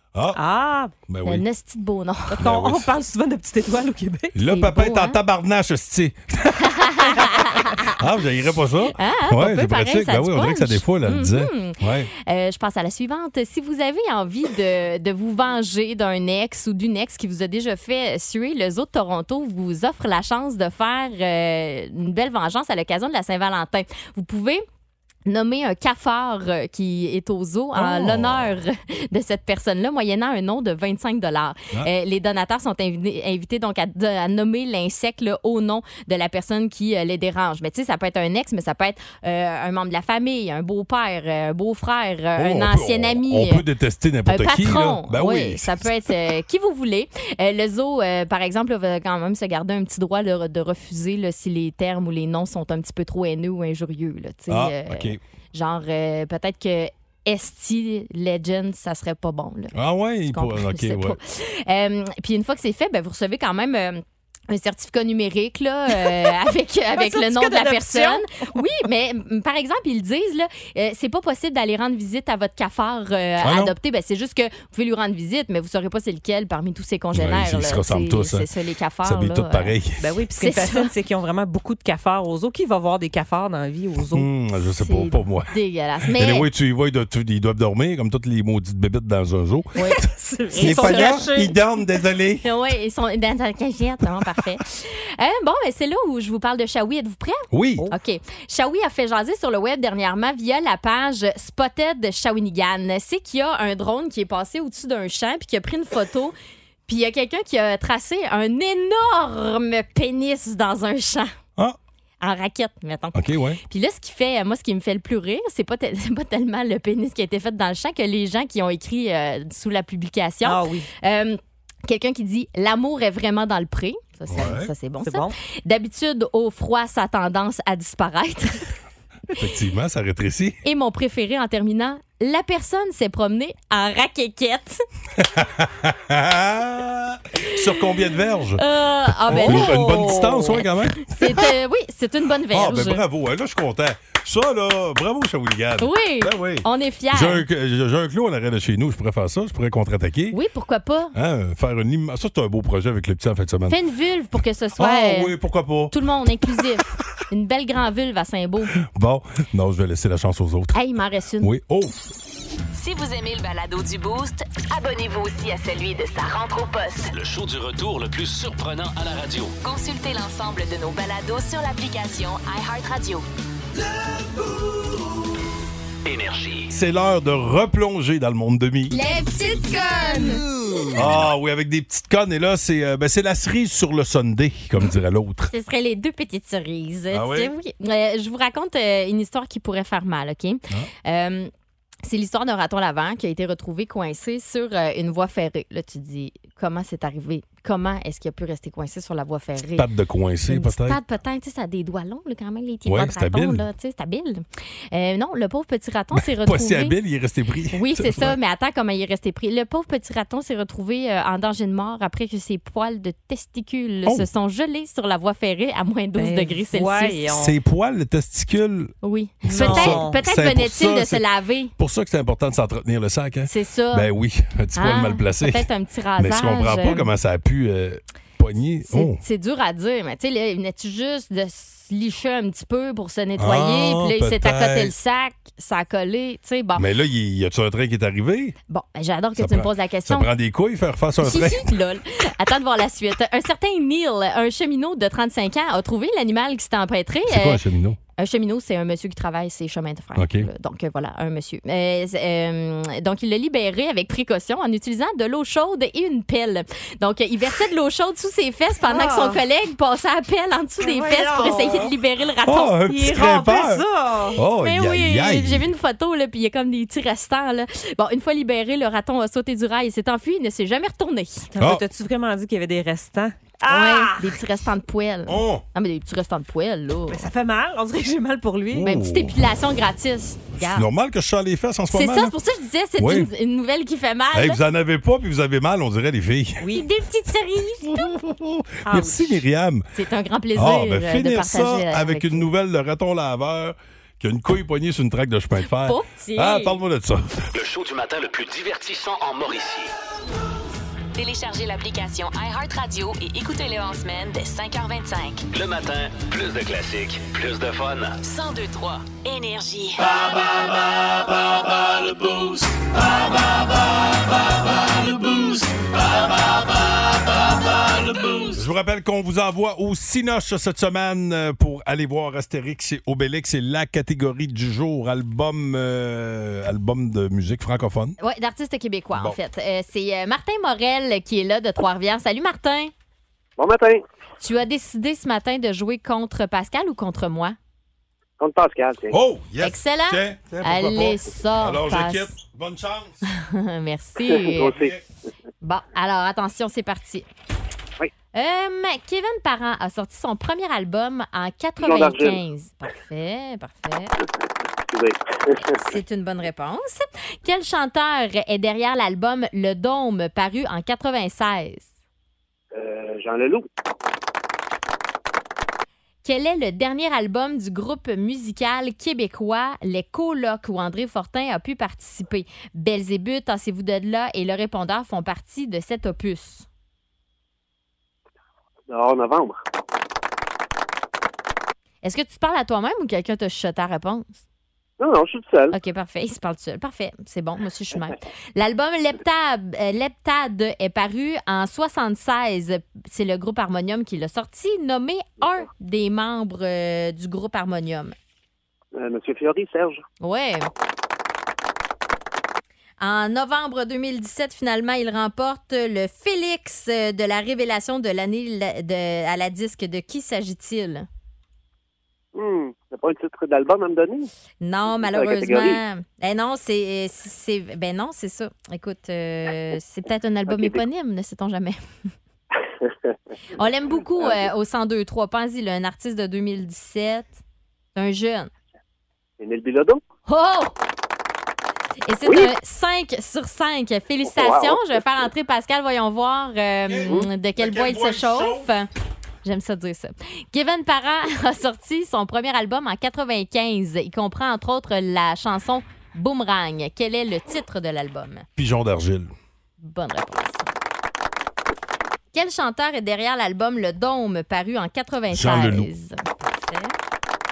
Ah, Ah, ben Un oui. esti de beau nom. parce Ben qu'on oui, on c'est- parle souvent de petite étoile au Québec. Là, c'est papa beau, est en hein? tabarnache, Esti. ah, vous n'ailleriez pas ça? Hein, hein, pas ouais, peu c'est pareil, pratique. ça Ben du oui, on dirait que ça punch. défoule, elle le disait. Mhm. Ouais. Euh, je passe à la suivante. Si vous avez envie de, de vous venger d'un ex ou d'une ex qui vous a déjà fait suer, le Zoo de Toronto vous offre la chance de faire euh, une belle vengeance à l'occasion de la Saint-Valentin. Vous pouvez nommer un cafard euh, qui est au zoo en Oh. l'honneur de cette personne-là, moyennant un nom de 25 dollars. Euh, les donateurs sont invi- invités donc à, de- à nommer l'insecte là, au nom de la personne qui euh, les dérange. Mais tu sais, ça peut être un ex, mais ça peut être euh, un membre de la famille, un beau-père, euh, un beau-frère, euh, Oh, on un peut- ancien on- ami. euh, On peut détester Un n'importe qui. patron, là. Ben oui, oui. ça peut être euh, qui vous voulez. Euh, le zoo, euh, par exemple, va quand même se garder un petit droit là, de refuser là, si les termes ou les noms sont un petit peu trop haineux ou injurieux. là, tu sais, Ah, euh, OK. Genre, euh, peut-être que Esti Legend, ça serait pas bon. Là. Ah ouais, il Tu comprends? pourrait. OK, Je sais ouais. pas. Euh, Puis une fois que c'est fait, ben, vous recevez quand même. euh, un certificat numérique là, euh, avec, avec le nom certificat de la d'adoption. personne. Oui, mais mm, par exemple, ils disent, là, euh, c'est pas possible d'aller rendre visite à votre cafard euh, Ah non. adopté. Ben, c'est juste que vous pouvez lui rendre visite, mais vous saurez pas c'est lequel parmi tous ses Ouais, congénères. ils se là. ressemblent C'est- tous, hein. C'est ça, les cafards. Ça s'habille là, tout euh, pareil. Ben oui, puis ce qui est C'est facile, c'est qu'ils ont vraiment beaucoup de cafards aux zoo. Qui va voir des cafards dans la vie aux zoo? Hum, je sais pas, c'est pas moi. Dégueulasse. Mais Mais anyway, tu y vois, ils doivent, tu- ils doivent dormir comme toutes les maudites bébites dans un zoo. Les sont pognards, lâchés. ils dorment, désolé. Oui, ils sont dans la cagette. Vraiment parfait. Euh, bon, ben, c'est là où je vous parle de Shawi. Êtes-vous prêts? Oui. OK. Shawi a fait jaser sur le web dernièrement via la page Spotted Shawinigan. C'est qu'il y a un drone qui est passé au-dessus d'un champ puis qui a pris une photo. Puis il y a quelqu'un qui a tracé un énorme pénis dans un champ. Ah. En raquette, mettons. OK, ouais. Puis là, ce qui fait, moi, ce qui me fait le plus rire, c'est pas, tel- c'est pas tellement le pénis qui a été fait dans le champ que les gens qui ont écrit euh, sous la publication. Ah oui, Euh, Quelqu'un qui dit l'amour est vraiment dans le pré. Ça, c'est- Ouais. ça, c'est bon. c'est ça. bon. D'habitude, au froid, ça a tendance à disparaître. Effectivement, ça rétrécit. Et mon préféré en terminant, La personne s'est promenée en raquette. Ah! Sur combien de verges? Euh, ah ben Une, là, Oh, une bonne distance, ouais, quand même. c'est, euh, oui, c'est une bonne Ah, verge. ben bravo, hein, là, je suis content. Ça, là, bravo, Shawinigan. oui, Ben oui. on est fiers. J'ai un, j'ai- j'ai un clou en arrière de chez nous, je pourrais faire ça, je pourrais contre-attaquer. Oui, pourquoi pas? Hein, faire une imma- Ça, c'est un beau projet avec le petit en fin de semaine. Fais une vulve pour que ce soit Ah euh, oui, pourquoi pas? tout le monde inclusif. une belle grande vulve à Saint-Beau. Bon, non, je vais laisser la chance aux autres. Hey, il m'en reste une. Oui. Oh! Si vous aimez le balado du Boost, abonnez-vous aussi à celui de sa rentre au poste. Le show du retour le plus surprenant à la radio. Consultez l'ensemble de nos balados sur l'application iHeartRadio. Énergie. C'est l'heure de replonger dans le monde de mi. Les petites connes. Ah oui, avec des petites connes. Et là, c'est euh, ben, c'est la cerise sur le Sunday, comme dirait l'autre. Ce seraient les deux petites cerises. Ah Tu sais, oui. Euh, je vous raconte euh, une histoire qui pourrait faire mal, OK? Ah. Euh, c'est l'histoire d'un raton laveur qui a été retrouvé coincé sur euh, une voie ferrée. Là, tu te dis, comment c'est arrivé? Comment est-ce qu'il a pu rester coincé sur la voie ferrée? Patte de coincé, Une petite peut-être. patte, peut-être. Tu sais, ça a des doigts longs, là, quand même, les petits Ouais, doigts de c'est raton. habile. Ben, Là, tu sais, c'est habile. Euh, non, le pauvre petit raton s'est Pas retrouvé... si habile, il est resté pris. Oui, c'est ça, mais attends comment il est resté pris. Le pauvre petit raton s'est retrouvé euh, en danger de mort après que ses poils de testicules Oh. se sont gelés sur la voie ferrée à moins 12 Ben, degrés Celsius. voyons. Ses poils, le testicule, Oui. Non. Peut-être peut C'est pour ça, venait-il de c'est- se laver. pour ça que c'est important de s'entretenir le sac, hein? C'est ça. Ben oui, un petit poil Hein? mal placé. Peut-être un petit rasage. Mais je comprends pas euh, comment ça a pu euh, pogner. C'est Oh. c'est dur à dire, mais tu sais, là, il venait-tu juste de se licher un petit peu pour se nettoyer, Ah, puis là, il s'est accoté peut-être. le sac, ça a collé, tu sais, bon. Mais là, il- y a-tu un train qui est arrivé? Bon, ben, j'adore que Ça tu me prend- poses la Ça question. prend des couilles faire face à un train. Chichi, lol. Attends de voir la suite. Un certain Neil, un cheminot de 35 ans, a trouvé l'animal qui s'est empêtré. C'est Euh, quoi un cheminot? un cheminot, c'est un monsieur qui travaille ses chemins de fer. OK. là. Donc euh, voilà, un monsieur. Euh, c'est, euh, donc il l'a libéré avec précaution en utilisant de l'eau chaude et une pelle. Donc euh, il versait de l'eau chaude sous ses fesses pendant que son collègue passait à la pelle en dessous des Mais fesses pour voyons. essayer de libérer le raton. Oh, un Il petit rampait grimpeur! ça! Oh, Mais aïe, oui, aïe, aïe. j'ai vu une photo, là, puis il y a comme des petits restants. Là. Bon, une fois libéré, le raton a sauté du rail et s'est enfui. Il ne s'est jamais retourné. Attends, Ah. T'as-tu vraiment dit qu'il y avait des restants? Ah! Ouais, des petits restants de poêle. Oh! Non, mais des petits restants de poêle, là. Mais Ben, ça fait mal. On dirait que j'ai mal pour lui. Mais oh! une petite épilation gratis. C'est Regarde. normal que je sens les fesses en ce C'est moment. ça, là. c'est pour ça que je disais, c'est Oui. une, une nouvelle qui fait mal. hein. Hey, vous en avez pas puis vous avez mal, on dirait les filles. Puis Des petites cerises. Merci Myriam. C'est un grand plaisir Ah, ben euh, de finir partager ça avec, une nouvelle de raton laveur qui a une couille poignée sur une traque de chemin de fer. Pas petit. Ah, parle-moi de ça. Le show du matin le plus divertissant en Mauricie. Téléchargez l'application iHeartRadio et écoutez-le en semaine dès 5h25. Le matin, plus de classiques, plus de fun. 1023 Énergie. Je vous rappelle qu'on vous envoie au Cinoche cette semaine euh, pour aller voir Astérix et Obélix. C'est la catégorie du jour, album, euh, album de musique francophone. Oui, d'artistes québécois, Bon. en fait. Euh, c'est euh, Martin Morel qui est là de Trois-Rivières. Salut, Martin. Bon matin, Tu as décidé ce matin de jouer contre Pascal ou contre moi? contre Pascal. tiens. Oh, yes! Excellent. Tiens, tiens, pourquoi Allez, pas. sors, Alors, je passe. quitte. Bonne chance. Merci. Toi aussi. Bon, alors attention, c'est parti. Oui. Hum, Kevin Parent a sorti son premier album en Pigeon 95. Parfait, parfait. Excusez. C'est une bonne réponse. Quel chanteur est derrière l'album Le Dôme paru en 96? Euh, Jean Leloup, Quel est le dernier album du groupe musical québécois Les Colocs où André Fortin a pu participer? Belzébuth, Tassez-vous de là et Le Répondeur font partie de cet opus. dehors novembre. Est-ce que tu parles à toi-même ou quelqu'un t'a chuchoté ta réponse? Non, non, je suis tout seul. OK, parfait. Il se parle tout seul. Parfait. C'est bon. Moi aussi, je suis même. L'album Leptade, euh, Leptade est paru en 76. C'est le groupe Harmonium qui l'a sorti. Nommé un des membres euh, du groupe Harmonium. Euh, Monsieur Fiori, Serge. Ouais. En novembre 2017, finalement, il remporte le Félix euh, de la révélation de l'année la- de- à la disque. De qui s'agit-il? Hmm, t'as pas un titre d'album à me donner? Non, C'est malheureusement. Eh non, c'est, c'est- ben non, c'est ça. Écoute, euh, c'est peut-être un album Ok, c'est- éponyme, ne sait-on jamais. On l'aime beaucoup euh, au 102-3. Pense-y, là, un artiste de 2017, un jeune. Émile Bilodeau? Oh! Et c'est un 5 sur 5. Félicitations. Je vais faire entrer Pascal. Voyons voir euh, de quelle voix il se chauffe. J'aime ça dire ça. Kevin Parent a sorti son premier album en 95. Il comprend entre autres la chanson Boomerang. Quel est le titre de l'album? Pigeon d'argile. Bonne réponse. Quel chanteur est derrière l'album Le Dôme, paru en Jean Leloup. 96? Parfait.